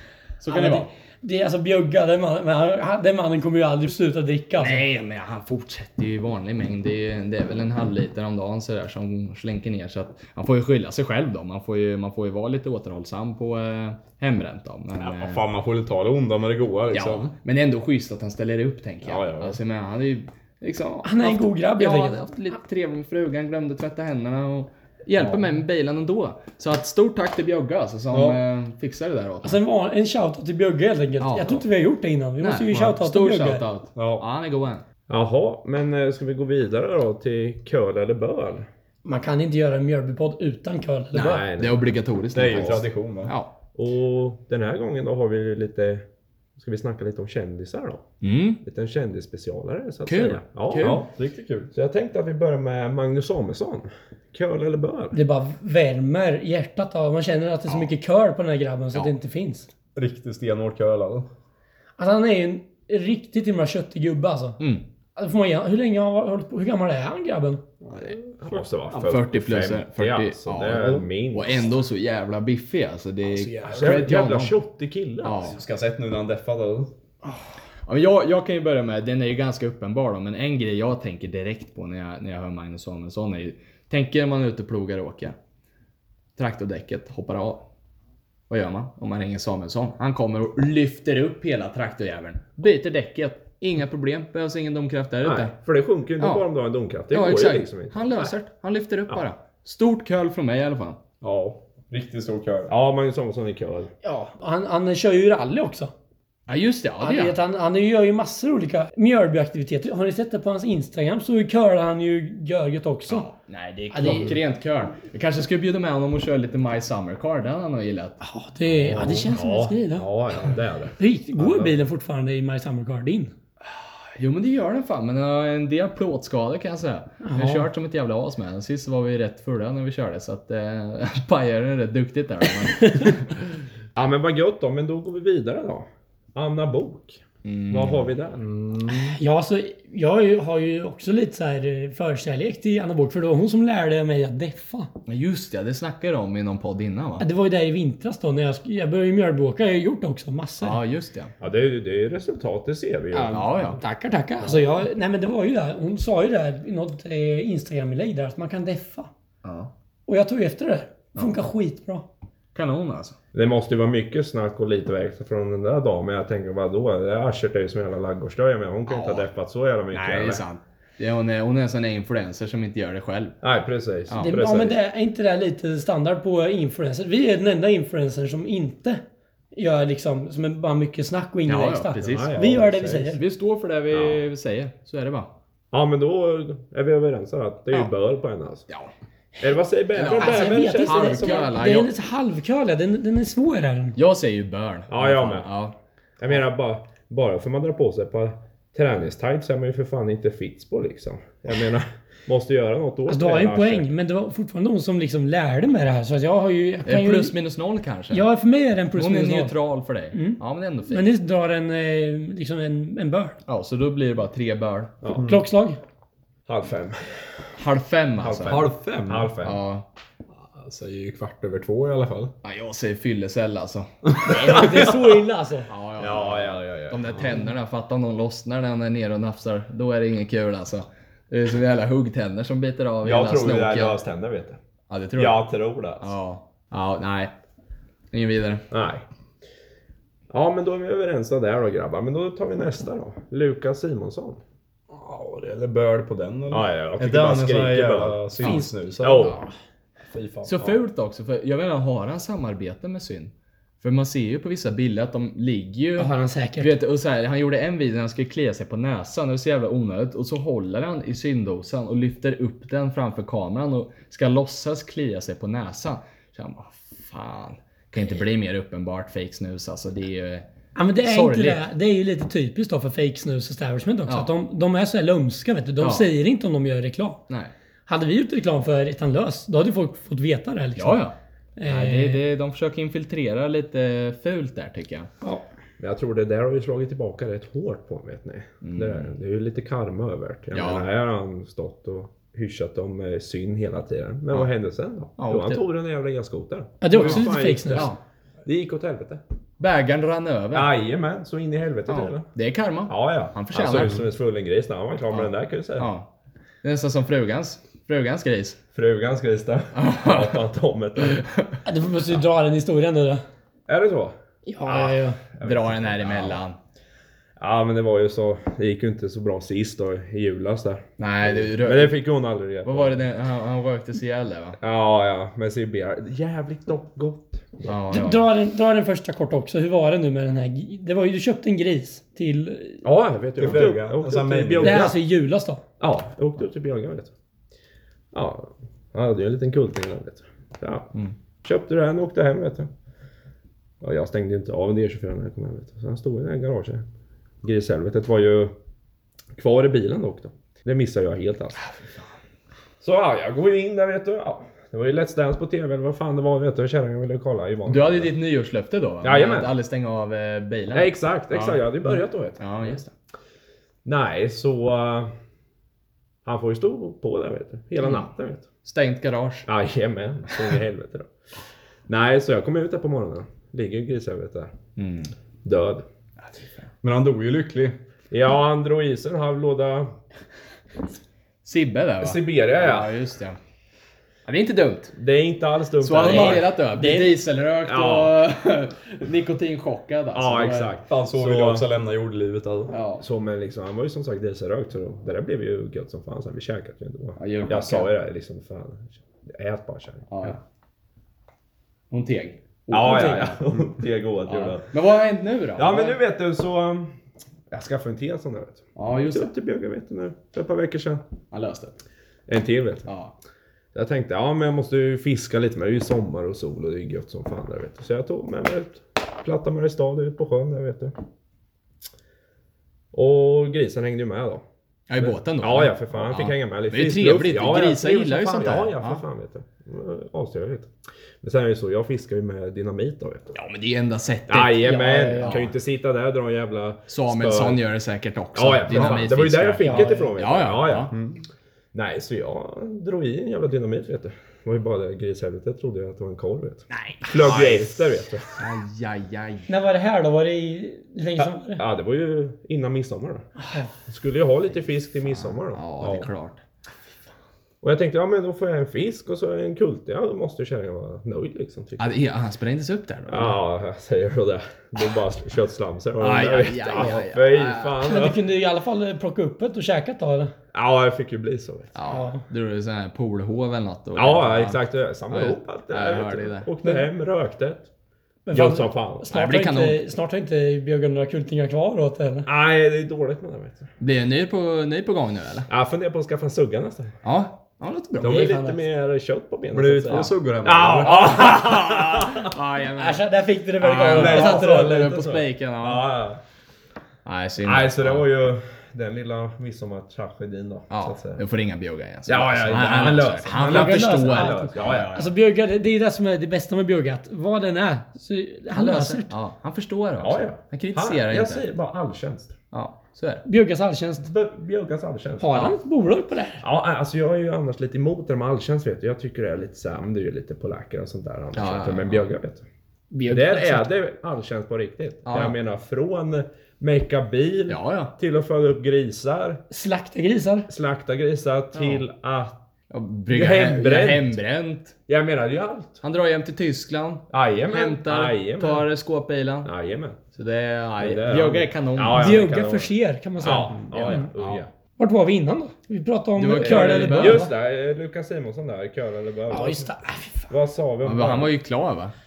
så kan Ja, men det vara. Det är alltså Bjugga, den mannen, men han- han- den mannen kommer ju aldrig sluta dricka alltså. Nej, men han fortsätter ju i vanlig mängd. Det är, ju- det är väl en halv liter om dagen så där, som slänker ner. Så att han får ju skylla sig själv då. Man får ju, man får ju vara lite återhållsam på eh, hembränt då. Men, Ja, eh, vad fan, man får väl ta det onda med det goda liksom. Ja, men det är ändå schysst att han ställer upp tänker jag. Ja, ja, ja. Alltså, men han är ju liksom... Han är en haft- god grabb, Ja, helt han enkelt. har haft lite trevligt med frugan, glömde tvätta händerna och hjälper mig med bilen ändå. Så att stort tack till Bjogge alltså, som Ja. eh, fixar det där åt Alltså en, van, en shoutout till Bjugge helt enkelt. Ja. jag tror inte vi har gjort det innan. Vi måste ju Nej, shoutouta Stor Bjugge. shoutout. Ja, han är god han. Jaha, men eh, ska vi gå vidare då till köl eller böl? Man kan inte göra en Mjölbypodd utan curl. eller bra. nej. Det är obligatoriskt. Det är ju faktiskt. tradition. va? Ja. Och den här gången då har vi ju lite... Ska vi snacka lite om kändisar då? Mm. Lite en kändisspecialare så att Kul. säga. Ja, Kul. Ja. Riktigt kul. Så jag tänkte att vi börjar med Magnus Samuelsson. Köl eller böl? Det bara värmer hjärtat av. Man känner att det är så mycket curl på den här grabben så att det inte finns. Riktigt stenhård köl alltså. Alltså han är ju en riktigt himla köttig gubbe alltså. Mm. Alltså, får man, ge- hur länge har han hållit på? Hur gammal är han grabben? Han måste vara 40 plus, 40, alltså. ja. Det är minst. Och ändå så jävla biffig alltså. Det är Så jävla- cred till Jävla honom. tjottig kille. Ja. Jag ska ha sett nu när han deffade. alltså. Ja, men jag, jag kan ju börja med, den är ju ganska uppenbar då, men en grej jag tänker direkt på när jag, när jag hör Magnus Samuelsson är ju, tänker man ute och plogar och åker. Traktordäcket hoppar av. Vad gör man om man ringer Samuelsson? Han kommer och lyfter upp hela traktorjäveln. Byter däcket. Inga problem. Behövs ingen domkraft där ute. Nej, för det sjunker ju inte Ja. bara om du har en domkraft. Det Ja, går exakt. ju liksom inte. Han löser det. Han lyfter upp bara. Stort köl från mig i alla fall. Ja, riktigt stor köl. Ja, Magnus Samuelsson är köl. Ja, han, han kör ju rally också. Ja, just det. Ja, Han, det vet, är. han, han gör ju massor olika Mjölbyaktiviteter. Har ni sett det på hans Instagram så curlar han ju görget också. Ja, nej, det är Ja, det är- klockrent köl. Jag kanske skulle bjuda med honom och köra lite My Summer Car. Den hade han nog gillat. Ja, det, ja, det känns som det ska gilla. Ja, ja, det är det. Hur gick- Går bilen fortfarande i My Summer Car din? Jo men det gör den fan, men jag har en del plåtskador kan jag säga. Jag har Jaha. kört som ett jävla as med den. Sist var vi rätt fulla när vi körde så att eh, pajade den rätt duktigt där. Men, Ja, men vad gött då. Men då går vi vidare då. Anna Bok. Mm. Vad har vi där? Mm. Ja, så jag har ju- har ju också lite så här eh, förkärlek till Anna Bok för det var hon som lärde mig att deffa. men just det, det snackade du om i någon podd innan va? Ja, Det var ju där i vintras då när jag, sk- jag började ju mjölbåka. Jag har ju gjort det också massor. Ja just det. Ja, det är ju det är ju resultat. Det ser vi ju. Ja ja. Tackar, tackar. Alltså jag, nej men det var ju där. Hon sa ju där i något eh, Instagram-inlägg där att man kan deffa. ja. Och jag tog ju efter det där. Det Funkar skitbra. Kanon alltså. Det måste ju vara mycket snack och lite växel från den där dagen. Men jag tänker vadå? Det här Aschert är ju som en jävla laggårdsdöja men hon kan ju inte ha deppat så jävla mycket. Nej det är eller? sant. Det är, hon, är, hon är en sån där influencer som inte gör det själv. Nej precis. Ja. Det, precis. ja men det är inte det här lite standard på influencers. Vi är den enda influencern som inte gör liksom, som är bara mycket snack och ingen Ja, ja, verkstad. precis. Ja, ja, vi gör det vi precis. säger. Vi står för det vi säger, så är det bara. Ja, men då är vi överens om att det är ju Ja. böl på henne alltså. Ja. Eller vad säger bävern? Ja, alltså, Alltså, jag bävern vet känns inte. det Det, som... Halvkör. att- det är lite halvkörlig. Den, den är svår är den. Jag säger ju burn. Ja, jag med. Ja. Jag menar bara, bara för man drar på sig ett par träningstights så är man ju för fan inte fits på liksom. Jag menar, måste göra något åt Alltså, du har ju det en här, poäng, men det var fortfarande hon som liksom lärde mig det här. Så att jag har ju... Jag kan Eh, ju Plus minus noll kanske? ja, för mig är det en plus Hon är minus noll. neutral för dig. Ja Mm. men det är ändå fint. Men ni drar en, eh, liksom en, en bör. Ja, så då blir det bara tre burn. Klockslag. Halv fem. Halv fem alltså. Halv fem? fem? Halv fem. Ja. Jag säger ju kvart över två i alla fall. Ja, jag säger fyllecell alltså. Det är så illa alltså. Ja, ja, ja. De där tänderna, fatta om de lossnar när han är nere och nafsar. Då är det ingen kul alltså. Det är som jävla huggtänder som biter av Jag hela tror det är snoken. löständer vet du. Ja, det tror jag. Jag tror det. alltså. Ja. Ja, nej. Ingen vidare. Nej. Ja, men då är vi överens om det här då grabbar. Men då tar vi nästa då. Lukas Simonsson. Ja, det- Eller böl på den eller? Ja, ja, jag Är tycker det bara han en sån här skriker bara. jävla synsnusare? Ja. Fy fan. Så fult också, för jag vet inte, har han samarbete med syn? För man ser ju på vissa bilder att de ligger ju... Det har han Du säkert. vet, och så här, han gjorde en video när han skulle klia sig på näsan, det var så jävla onödigt. Och så håller han i syndosan och lyfter upp den framför kameran och ska låtsas klia sig på näsan. Så han bara, fan. Kan inte bli mer uppenbart fake snus alltså. Det är ju... Ja, men det är Sorgligt. inte det. Det är ju lite typiskt då för fake snus establishment också. Ja. Att de, de är så här lömska vet du. De Ja. säger inte om de gör reklam. Nej. Hade vi gjort reklam för ettan lös, då hade folk fått veta det liksom. Ja, ja. Nej, det, det, de försöker infiltrera lite fult där tycker jag. Ja. Men jag tror det där har vi slagit tillbaka rätt hårt på vet ni. Det, där, det är ju lite karma över det. Jag Mm. Ja. menar, här har han stått och hyschat om eh, syn hela tiden. Men vad hände sen då? Ja, jo, och han det- tog den där jävla elskotern. Ja, det är också Hur lite fan fake gick snus. det? Ja. Det gick åt helvete. Bägaren rann över. Jajamän, så in i helvete Ja, ja. Det är karma. Ja, ja. Han Han, förtjänar såg det. ut som en svullen gris när han var klar med Ja. den där kan jag säga. Ja. Det är nästan som frugans, frugans gris. Frugans gris där. Prata inte om det. Ja, Du måste ju dra den historien nu då. Är det så? Ja, ja, ja. Dra den här emellan. Ja men det var ju så. Det gick ju inte så bra sist då i julas där. Nej, du Men det fick hon aldrig reda på. Vad var det den- han, han röktes ihjäl där va? Ja ja, men CBR. Jävligt dock gott. Ja, Du, ja. dra, den, dra den första kort också. Hur var det nu med den här? gi- Det var ju, du köpte en gris till... Ja jag vet. Jag Till åkte upp, Björga. jag åkte Och sen upp mig. till Det här är Björga. alltså i julas då. Ja, jag åkte upp till Björga vet du. Ja, jag hade ju en liten kulting där vet du. Ja. Mm. Köpte den och åkte hem vet du. Ja, jag stängde ju inte av en D24 när jag kom hem vet du. Så han stod i det här garaget. Grishelvetet var ju kvar i bilen dock då. Det missade jag helt alltså. Så ja, jag går ju in där vet du. Ja, det var ju Let's Dance på TV eller vad fan det var vet du. Kärringen ville kolla i Du hade ju ditt nyårslöfte då va? Jajamän. Att aldrig stänga av eh, bilen. Ja, exakt, exakt. Ja. Jag hade ju börjat då vet du. Ja, just det. Nej, så... eh, han får ju stå på där vet du. Hela Mm. natten vet du. Stängt garage. Jajamän, så in i helvete då. Nej, så jag kom ut där på morgonen. Ligger i grishelvetet där. Mm. Död. Men han dog ju lycklig. Ja, han drog i sig en halv låda Sibbe där va? Siberia ja. Ja, just det. Ja, det är inte dumt. Det är inte alls dumt. Så hade här. man velat dö. Bli dieselrökt Ja. och nikotinchockad alltså. Ja, Det var- exakt. Fan så vill jag också lämna jordlivet alltså. Ja. Så men liksom, han var ju som sagt dieselrökt så då, det där blev ju gött som fan. Så här, vi käkade ju ändå. Ja, julklockan. jag sa ju det liksom, fan. Ät bara kärring. Ja. Hon teg. Ja, ja, ja. Det är gott gjorde Ja. han. Men vad har hänt nu då? Ja, men nu vet du så. um, Jag skaffade en till sån där vet du. Ja, just Åkte det. upp till Björga vet du nu, för ett par veckor sedan. Han löste det. En till vet du. Ja. Jag tänkte, ja men jag måste ju fiska lite men det är ju sommar och sol och det är gött som fan där vet du. Så jag tog med mig ut. Platta Mariestad ut på sjön där vet du. Och grisen hängde ju med då. ja, i båten då? Ja, ja för fan. Han fick hänga med lite. Det är ju Frisk trevligt. luft. Ja, ja, Grisar trevligt gillar ju som sånt fan. där. Ja, ja Ja. för fan vet du. Mm, Astrevligt. Men sen är det ju så, jag fiskar ju med dynamit då vet du. Ja, men det är ju enda sättet. Jajamän! Ja, ja, ja. Kan ju inte sitta där och dra en jävla Samuelsson spö. gör det säkert också. Ja, ja, för fan. Det var ju där jag fick Dynamitfiskare. det ifrån. vet du. Ja, ja, ja. ja. ja. Mm. Nej, så jag drog i en jävla dynamit vet du. Det var ju bara det grishelvetet trodde jag att det var en korv vet du. Nej. Flög ju efter vet du. Aj, aj, aj. När var det här då? Var det i... Hur länge sedan var det? Ja, det var ju innan midsommar då. Skulle ju ha lite fisk till midsommar då. Ja, det är klart. Och jag tänkte, ja men då får jag en fisk och så en kulte. Ja, då måste ju kärringen vara nöjd liksom. Tycker. jag. Ja, det är- Han sprängdes upp där då? Ja, jag säger så där. Det är bara köttslamsor. och Aj, den där, aj, vet du. aj, Ja, aj, aj. Fy fan. Men du ja. kunde i alla fall eh, plocka upp ett och käkat då eller? Ja, jag fick ju bli så. Vet du. Ja. Du gjorde sån här poolhov eller något? då? Ja, exakt. Jag samlade Ja, ihop allt det ja, jag där. hörde vet det. du. Åkte hem, rökte ett. Men Gött som fan. Nej, Snart, men det har kan inte, snart har inte Björgen några kultingar kvar åt det, eller? Nej, det är dåligt med det vet du. Blir det ny på, ny på gång nu eller? Ja, Jag funderar på att skaffa en sugga nästan. Ja, ja det låter bra. De är fan lite mer kött på benen. Blir det så att två säga. suggor hemma? Ja, ja. Jajamän. Äsch, Alltså, där fick du det Ja, Björgen. men- Jag satte det. Håller du på så. spiken? Ja. Ja, ja. Nej, synd. Nej, så det var ju den lilla midsommartragedin då. Så Ja, att säga. du får ringa Björgen igen. Ja, ja, han, han han löser löser det. det. Han, Han han löser förstår. det. Ja, ja, ja. Alltså Björgen, det är det som är det bästa med Björgen. att Vad den är, så han löser det. Ja, han förstår också. ja, ja. Han kritiserar jag inte. säger bara all tjänst. Ja. Så är det. Bjuggas alltjänst. B- Björkans alltjänst. Har han ett bolag på det här? Ja, alltså jag är ju annars lite emot det med alltjänst vet du. Jag tycker det är lite sämre. Det är ju lite polacker och sånt där. annars, Ja, vet du. ja, men ja. Björka vet du. Björk, Där är det alltjänst på riktigt. Ja. Jag menar från meka bil Ja, ja. till att föda upp grisar, Slakta grisar. slakta grisar till att... ja brygga Hembränt. hembränt. hembränt. Jag menar det är ju allt. Han drar hem till Tyskland. Jajamän. Hämtar, Jajamän. tar skåpbilen. Jajamän. Så det är... aj, Det där- Björka är kanon. Ja, ja. det kan Bjugga vara. förser kan man säga. Mm. Ja, ja, ja. Mm. Ja. Oh, ja. Vart var vi innan då? Vi pratade Det om var curl curl eller eller bög. bög. Just va? det, eh, Lukas Simonsson där. Kör eller bör. Ja, just det. Äh, fy fan. Vad sa vi om Men Han var ju klar va?